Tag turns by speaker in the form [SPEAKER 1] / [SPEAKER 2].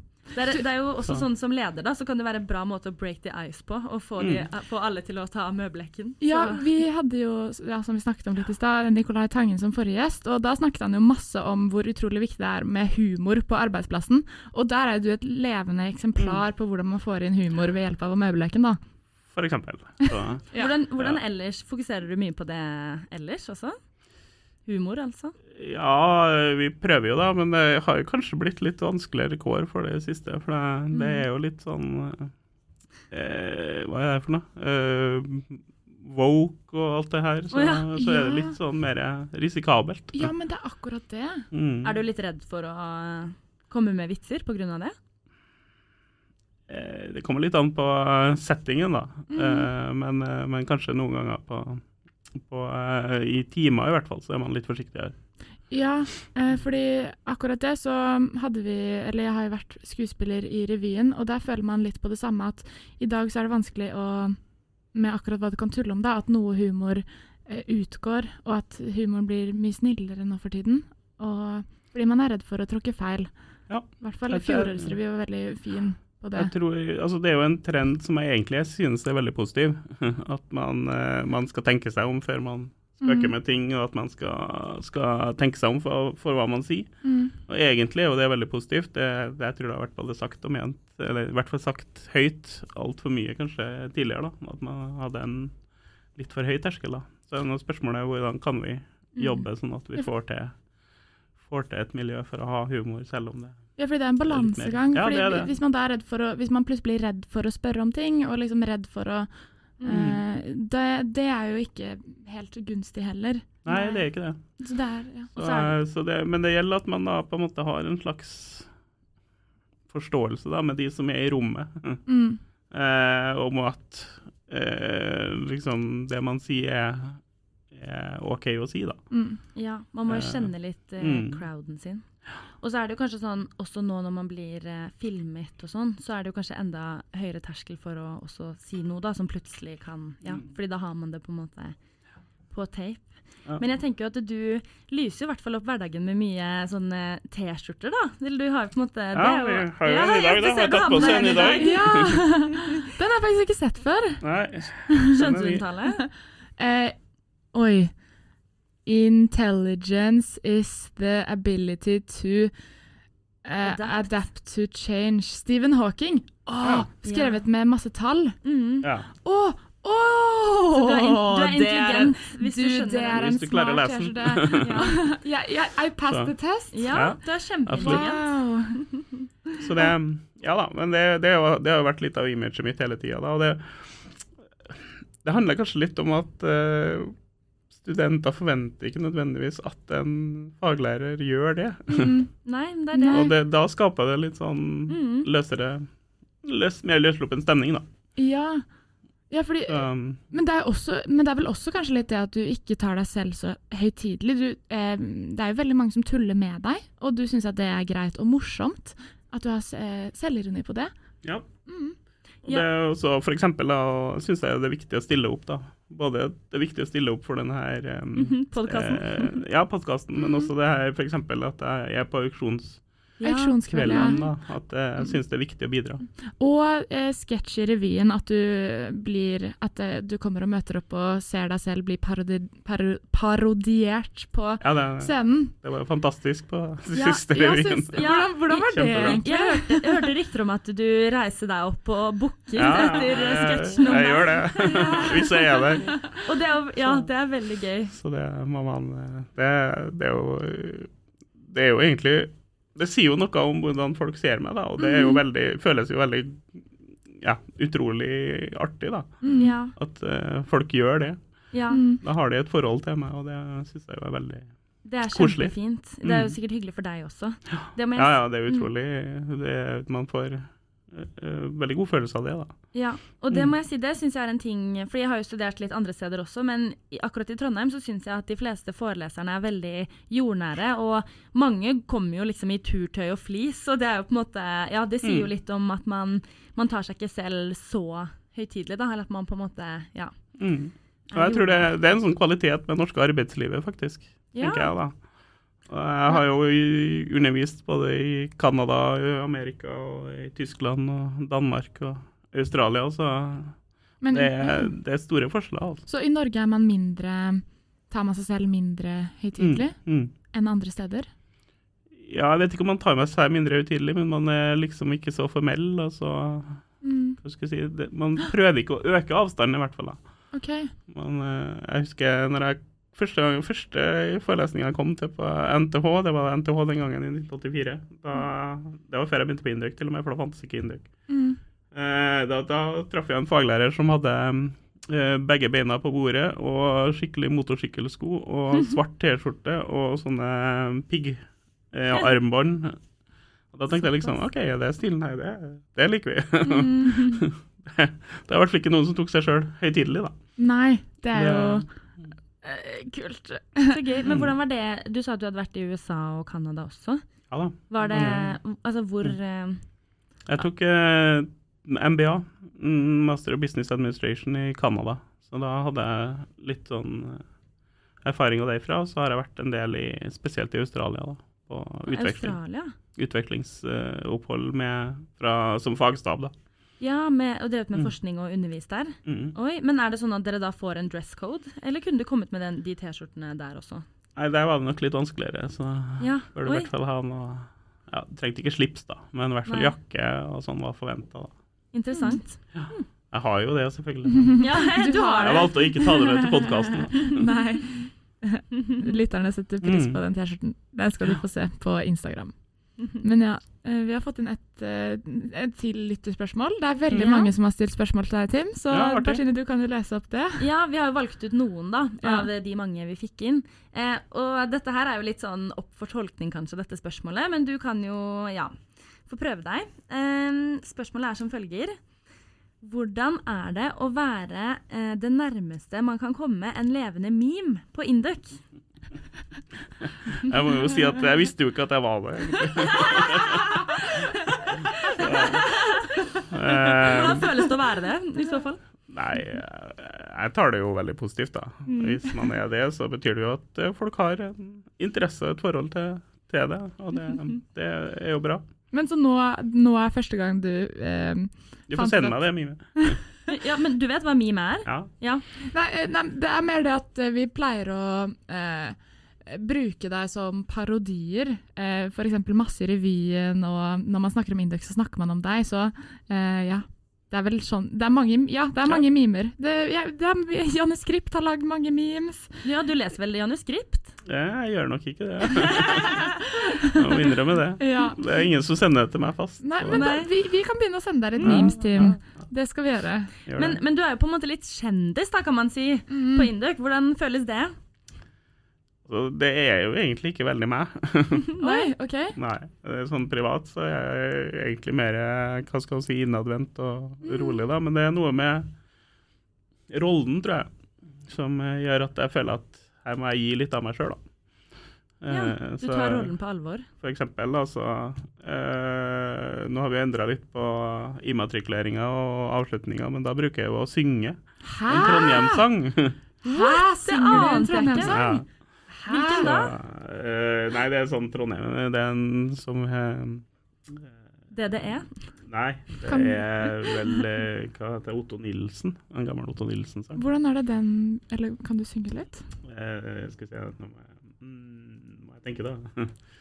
[SPEAKER 1] Det er, det er jo også
[SPEAKER 2] Så.
[SPEAKER 1] sånn som leder, da, så kan det være en bra måte å break the ice på. Og få, de,
[SPEAKER 2] Mm.
[SPEAKER 1] eh, få alle til å ta møblekken.
[SPEAKER 3] Ja, vi hadde jo, ja, som vi snakket om litt i stad, Nicolai Tangen som forrige gjest, og da snakket han jo masse om hvor utrolig viktig det er med humor på arbeidsplassen, og der er jo du et levende eksemplar på hvordan man får inn humor ved hjelp av amøbeleken, da.
[SPEAKER 2] For eksempel. Så,
[SPEAKER 3] Ja.
[SPEAKER 1] Hvordan, hvordan ellers fokuserer du mye på det ellers også? Humor, altså.
[SPEAKER 2] Ja, vi prøver jo da, men det har jo kanskje blitt litt vanskeligere kår for det siste. For
[SPEAKER 1] Mm.
[SPEAKER 2] det, det er jo litt sånn eh, Hva er det for noe? Eh, woke og alt det her. Så,
[SPEAKER 1] Å ja,
[SPEAKER 2] så er det
[SPEAKER 3] ja.
[SPEAKER 2] litt sånn mer risikabelt.
[SPEAKER 3] Ja, men det er akkurat det.
[SPEAKER 2] Mm.
[SPEAKER 1] Er du litt redd for å komme med vitser pga. det?
[SPEAKER 2] Eh, det kommer litt an på settingen, da.
[SPEAKER 1] Mm.
[SPEAKER 2] Eh, men, eh, men kanskje noen ganger på, på eh, I timer, i hvert fall, så er man litt forsiktigere.
[SPEAKER 3] Ja, eh, fordi akkurat det så hadde vi, eller jeg har jo vært skuespiller i revyen, og der føler man litt på det samme at i dag så er det vanskelig å, med akkurat hva du kan tulle om da, at noe humor eh, utgår, og at humoren blir mye snillere nå for tiden, og fordi man er redd for å tråkke feil.
[SPEAKER 2] Ja.
[SPEAKER 3] I hvert fall
[SPEAKER 2] Jeg tror-
[SPEAKER 3] fjorårets revy var veldig fin på det.
[SPEAKER 2] Jeg tror, altså det er jo en trend som jeg egentlig synes er veldig positiv. At man, eh, man skal tenke seg om før man
[SPEAKER 1] Mm.
[SPEAKER 2] spøker
[SPEAKER 3] Mhm.
[SPEAKER 2] med ting, og at man skal, skal tenke seg om for, for hva man sier.
[SPEAKER 3] Mm.
[SPEAKER 2] Og egentlig er jo det veldig positivt. Det, det jeg tror det har vært både sagt og ment, eller i hvert fall sagt høyt altfor mye kanskje tidligere, da. At man hadde en litt for høy terskel, da. Så nå spørsmålet er hvordan kan vi
[SPEAKER 3] Mm.
[SPEAKER 2] jobbe sånn at vi får til, får til et miljø for å ha humor, selv om det
[SPEAKER 3] Ja, fordi det er en
[SPEAKER 2] Det er litt mer-
[SPEAKER 3] balansegang.
[SPEAKER 2] Ja,
[SPEAKER 3] fordi
[SPEAKER 2] det er det.
[SPEAKER 3] Hvis man, da er redd for å, hvis man plutselig er redd for å spørre om ting, og liksom redd for å
[SPEAKER 2] Mm.
[SPEAKER 3] eh, det, det er jo ikke helt gunstig heller.
[SPEAKER 2] Nei, det er ikke det.
[SPEAKER 3] Så det er, ja.
[SPEAKER 1] Og
[SPEAKER 2] Så,
[SPEAKER 1] så er
[SPEAKER 2] eh, så det, men det gjelder at man da på en måte har en slags forståelse da, med de som er i rommet,
[SPEAKER 3] Mm.
[SPEAKER 2] eh, om at eh, liksom det man sier er, er OK å si, da.
[SPEAKER 3] Mm.
[SPEAKER 1] Ja, man må jo
[SPEAKER 2] Eh,
[SPEAKER 1] kjenne litt eh,
[SPEAKER 2] mm.
[SPEAKER 1] crowden sin. Og så er det jo kanskje sånn, også nå når man blir eh, filmet og sånn, så er det jo kanskje enda
[SPEAKER 2] Mm.
[SPEAKER 1] høyere terskel for å også si noe da, som plutselig kan Ja, fordi da har man det på en måte på tape.
[SPEAKER 2] Ja.
[SPEAKER 1] Men jeg tenker jo at du lyser jo i hvert fall opp hverdagen med mye sånne T-skjorter, da. Eller du har jo på en måte
[SPEAKER 2] Ja,
[SPEAKER 1] det er
[SPEAKER 2] vi har jo en i dag, da.
[SPEAKER 1] jeg ser
[SPEAKER 2] Har
[SPEAKER 1] du
[SPEAKER 2] tatt på oss
[SPEAKER 1] med
[SPEAKER 2] en i dag.
[SPEAKER 3] Ja! Den har jeg faktisk ikke sett før.
[SPEAKER 2] Nei.
[SPEAKER 1] Skjønte du den tale?
[SPEAKER 3] Eh, oi. Intelligence is the ability to eh,
[SPEAKER 1] Adapt.
[SPEAKER 3] adapt. to change. Stephen Hawking. Åh,
[SPEAKER 2] Ja.
[SPEAKER 3] skrevet med masse tall.
[SPEAKER 1] Mm.
[SPEAKER 2] Ja.
[SPEAKER 3] Åh, åh!
[SPEAKER 1] Du er, in du er
[SPEAKER 3] Det er-
[SPEAKER 1] intelligent, hvis du,
[SPEAKER 3] du,
[SPEAKER 1] skjønner
[SPEAKER 3] det er
[SPEAKER 1] det.
[SPEAKER 3] en
[SPEAKER 2] Hvis du klarer å
[SPEAKER 3] smart
[SPEAKER 2] lese den.
[SPEAKER 3] T-skjorte.
[SPEAKER 1] Ja.
[SPEAKER 3] ja, ja, I passed
[SPEAKER 2] Så.
[SPEAKER 3] the test.
[SPEAKER 1] ja,
[SPEAKER 2] Ja,
[SPEAKER 1] du er kjempeintelligent.
[SPEAKER 3] Wow.
[SPEAKER 2] Så det Ja da. Men det, det, har- det har jo vært litt av imaget mitt hele tida, da. Og det, det handler kanskje litt om at eh, studenter forventer ikke nødvendigvis at en faglærer gjør det.
[SPEAKER 3] Mm.
[SPEAKER 1] Nei, men det er det.
[SPEAKER 3] Nei.
[SPEAKER 2] Og det, da skaper det litt sånn
[SPEAKER 1] Mm.
[SPEAKER 2] løsere løs, Mer løssluppen stemning, da.
[SPEAKER 3] Ja. ja, fordi
[SPEAKER 2] Um,
[SPEAKER 3] Men det, er også, men det er vel også kanskje litt det at du ikke tar deg selv så høytidelig. Du, eh, det er jo veldig mange som tuller med deg, og du syns at det er greit og morsomt. At du har s- eh, selvironi på det.
[SPEAKER 2] ja.
[SPEAKER 3] Mm.
[SPEAKER 2] Og det er også, for eksempel, da syns jeg det er viktig å stille opp, da. Både det er viktig å stille opp for den her um,
[SPEAKER 1] Mhm, Podkasten.
[SPEAKER 2] Eh, ja, podkasten,
[SPEAKER 1] Mhm.
[SPEAKER 2] men også det her f.eks. at jeg er på auksjonskvelden.
[SPEAKER 1] Ja. Mhm.
[SPEAKER 3] Auksjonskvelden.
[SPEAKER 2] Da, at jeg syns det er viktig å bidra.
[SPEAKER 3] Og eh, sketsj i revyen. At du, blir, at eh, du kommer og møter opp og ser deg selv bli parodi, paro, parodiert på
[SPEAKER 2] Ja, det,
[SPEAKER 3] scenen.
[SPEAKER 2] det var jo fantastisk på
[SPEAKER 1] Ja,
[SPEAKER 2] siste
[SPEAKER 3] Ja,
[SPEAKER 2] revyen.
[SPEAKER 3] syns, hvordan, hvordan var det,
[SPEAKER 2] Kjempebra.
[SPEAKER 3] egentlig?
[SPEAKER 1] Jeg hørte, jeg hørte rykter om at du reiser deg opp og booker
[SPEAKER 2] Ja,
[SPEAKER 1] etter eh,
[SPEAKER 2] jeg,
[SPEAKER 1] sketsjen. om
[SPEAKER 2] jeg
[SPEAKER 1] deg.
[SPEAKER 2] gjør det, hvis jeg er der.
[SPEAKER 1] Og det er, jo- ja, det er veldig gøy.
[SPEAKER 2] Så det må man eh, Det, det er jo Det er jo egentlig Det sier jo noe om hvordan folk ser meg, da, og det er jo veldig, føles jo veldig ja, utrolig artig, da.
[SPEAKER 3] Mm.
[SPEAKER 1] Ja,
[SPEAKER 2] At eh, folk gjør det.
[SPEAKER 1] ja.
[SPEAKER 3] Mm.
[SPEAKER 2] Da har de et forhold til meg, og det syns jeg jo er veldig
[SPEAKER 1] Det er
[SPEAKER 2] Koselig.
[SPEAKER 1] kjempefint. Det er jo
[SPEAKER 2] Mm.
[SPEAKER 1] sikkert hyggelig for deg også. Det må jeg
[SPEAKER 2] Ja, ja, det er utrolig. Det, man får ø, ø, veldig god følelse av det, da.
[SPEAKER 1] Ja, og det
[SPEAKER 2] Mm.
[SPEAKER 1] må jeg si, det syns jeg er en ting For jeg har jo studert litt andre steder også, men i, akkurat i Trondheim så syns jeg at de fleste foreleserne er veldig jordnære. Og mange kommer jo liksom i turtøy og flis, og det er jo på en måte Ja, det sier jo
[SPEAKER 2] Mm.
[SPEAKER 1] litt om at man, man tar seg ikke selv så høytidelig, da, eller at man på en måte Ja.
[SPEAKER 2] Mm. Og
[SPEAKER 1] er
[SPEAKER 2] jeg tror det, det er en sånn kvalitet med det norske arbeidslivet, faktisk.
[SPEAKER 1] Ja.
[SPEAKER 2] tenker jeg da. Og jeg har jo i- undervist både i Canada, i Amerika, og i Tyskland og Danmark og Australia, så
[SPEAKER 3] Men,
[SPEAKER 2] det er, det er store forskjeller. Altså.
[SPEAKER 3] Så i Norge er man mindre Tar man seg selv mindre høytidelig
[SPEAKER 2] Mm. Mm.
[SPEAKER 3] enn andre steder?
[SPEAKER 2] Ja, jeg vet ikke om man tar med seg mindre høytidelig, men man er liksom ikke så formell. Og så,
[SPEAKER 3] Mm.
[SPEAKER 2] hva skal jeg si, det, man prøver ikke å øke avstanden, i hvert fall. da.
[SPEAKER 3] OK.
[SPEAKER 2] Men eh, jeg husker når jeg første, gang, første forelesningen jeg kom til på NTH, det var NTH den gangen i 1984. Da, det var før jeg begynte på Induk, til og med, for da fantes ikke Induk.
[SPEAKER 3] Mm.
[SPEAKER 2] Eh, da, da traff jeg en faglærer som hadde eh, begge beina på bordet og skikkelig motorsykkelsko og svart T-skjorte og sånne piggarmbånd. Og da tenkte jeg liksom OK, det er stilen her, det, det liker vi.
[SPEAKER 3] Mm.
[SPEAKER 2] det er i hvert fall ikke noen som tok seg sjøl høytidelig, da.
[SPEAKER 3] Nei, det er jo
[SPEAKER 2] Ja.
[SPEAKER 3] eh, kult.
[SPEAKER 1] Så gøy. Men hvordan var det Du sa at du hadde vært i USA og Canada også.
[SPEAKER 2] Ja Mm. da.
[SPEAKER 1] Var det Altså hvor eh,
[SPEAKER 2] Jeg tok eh, MBA, mm, Master of Business Administration, i Canada. Så da hadde jeg litt sånn eh, erfaring av det ifra. Og så har jeg vært en del i, spesielt i Australia, da, på utveksling,
[SPEAKER 1] Australia?
[SPEAKER 2] utvekslingsopphold med, fra, som fagstab, da.
[SPEAKER 1] Ja, med, og drevet med
[SPEAKER 2] Mm.
[SPEAKER 1] forskning og undervist der.
[SPEAKER 2] Mm.
[SPEAKER 1] Oi, men er det sånn at dere da får en dress code? Eller kunne du kommet med den, de T-skjortene der også?
[SPEAKER 2] Nei, der var det nok litt vanskeligere, så
[SPEAKER 1] Ja,
[SPEAKER 2] bør du i
[SPEAKER 1] oi.
[SPEAKER 2] hvert fall ha noe ja, Trengte ikke slips, da, men i hvert fall
[SPEAKER 1] Nei.
[SPEAKER 2] jakke og sånn var forventa, da.
[SPEAKER 1] Interessant.
[SPEAKER 2] Jeg har jo det, selvfølgelig. men
[SPEAKER 1] Ja, Mm. du har
[SPEAKER 2] Jeg
[SPEAKER 1] det.
[SPEAKER 2] valgte å ikke ta det med til podkasten.
[SPEAKER 3] Nei. Lytterne setter pris på
[SPEAKER 2] Mm.
[SPEAKER 3] den T-skjorten. Den skal du få se på Instagram. Men ja, eh, vi har fått inn et, eh, et til lytterspørsmål. Det er veldig
[SPEAKER 1] Ja.
[SPEAKER 3] mange som har stilt spørsmål til deg, Tim, så
[SPEAKER 2] Ja, artig.
[SPEAKER 3] Bertine, du kan jo lese opp det.
[SPEAKER 1] Ja, vi har jo valgt ut noen da,
[SPEAKER 3] Ja.
[SPEAKER 1] av de mange vi fikk inn. Eh, og dette her er jo litt sånn opp for tolkning kanskje, dette spørsmålet, men du kan jo, ja, få prøve deg. Eh, spørsmålet er som følger. Hvordan er det å være eh, det nærmeste man kan komme en levende meme på Induc?
[SPEAKER 2] Jeg må jo si at jeg visste jo ikke at jeg var det. egentlig. Så, eh,
[SPEAKER 1] Um. Hvordan føles det å være det, i så fall?
[SPEAKER 2] nei, eh, jeg tar det jo veldig positivt, da.
[SPEAKER 3] Mm.
[SPEAKER 2] Hvis man er det, så betyr det jo at eh, folk har en interesse og et forhold til, til det, og det,
[SPEAKER 3] Mm-hmm.
[SPEAKER 2] det er jo bra.
[SPEAKER 3] Men så nå, nå er første gang du eh,
[SPEAKER 2] Du
[SPEAKER 3] Fant
[SPEAKER 2] får sende
[SPEAKER 3] ut at-
[SPEAKER 2] meg det, Mime.
[SPEAKER 1] Ja, men du vet hva meme er?
[SPEAKER 2] Ja.
[SPEAKER 1] Ja.
[SPEAKER 3] nei, eh, nei, det er mer det at eh, vi pleier å eh, bruke deg som parodier. Eh, F.eks. masse i revyen, og når man snakker om Indeks, så snakker man om deg. Så eh, ja. Det er vel sånn Det er mange, ja, det er mange mimer. Det, ja, det er, Janne Skript har lagd mange memes.
[SPEAKER 1] ja, du leser vel manuskript?
[SPEAKER 2] Jeg gjør nok ikke det. Jeg må innrømme det.
[SPEAKER 3] Ja.
[SPEAKER 2] Det er ingen som sender det til meg fast.
[SPEAKER 3] Nei,
[SPEAKER 2] så
[SPEAKER 3] men da,
[SPEAKER 1] Nei.
[SPEAKER 3] vi, vi kan begynne å sende deg et
[SPEAKER 2] Ja,
[SPEAKER 3] memes, Tim.
[SPEAKER 2] ja,
[SPEAKER 3] Det skal vi gjøre.
[SPEAKER 2] gjør
[SPEAKER 1] Men,
[SPEAKER 2] det. Mhm.
[SPEAKER 1] men du er jo på en måte litt kjendis, da, kan man si,
[SPEAKER 3] Mm.
[SPEAKER 1] på Induk. Hvordan føles det?
[SPEAKER 2] Så det er jo egentlig ikke veldig meg.
[SPEAKER 3] Oi, OK.
[SPEAKER 2] Nei. det er Sånn privat så er jeg egentlig mer eh, hva skal man si, innadvendt og
[SPEAKER 1] Mm.
[SPEAKER 2] rolig, da. Men det er noe med rollen, tror jeg, som eh, gjør at jeg føler at her må jeg gi litt av meg sjøl, da.
[SPEAKER 1] Ja,
[SPEAKER 2] Eh,
[SPEAKER 1] du
[SPEAKER 2] så-
[SPEAKER 1] tar rollen på alvor.
[SPEAKER 2] For eksempel, da, så eh, Nå har vi endra litt på immatrikuleringa og avslutninga, men da bruker jeg jo å synge
[SPEAKER 3] Hæ?
[SPEAKER 2] en Trondheimssang.
[SPEAKER 3] Hæ? Synger du en
[SPEAKER 1] ante jeg ikke.
[SPEAKER 3] Trondheimssang? Hæ?
[SPEAKER 1] Hvilken da?
[SPEAKER 2] eh, nei, det er sånn Trondheim Det er en som eh,
[SPEAKER 1] DDE.
[SPEAKER 2] Nei, det
[SPEAKER 3] Kan-
[SPEAKER 2] er vel eh, Hva heter det? Otto Nilsen? En gammel Otto Nilsen-sang.
[SPEAKER 3] Hvordan er det den Eller kan du synge litt?
[SPEAKER 2] Eh, skal vi se Nå må jeg, mm, må jeg tenke, da.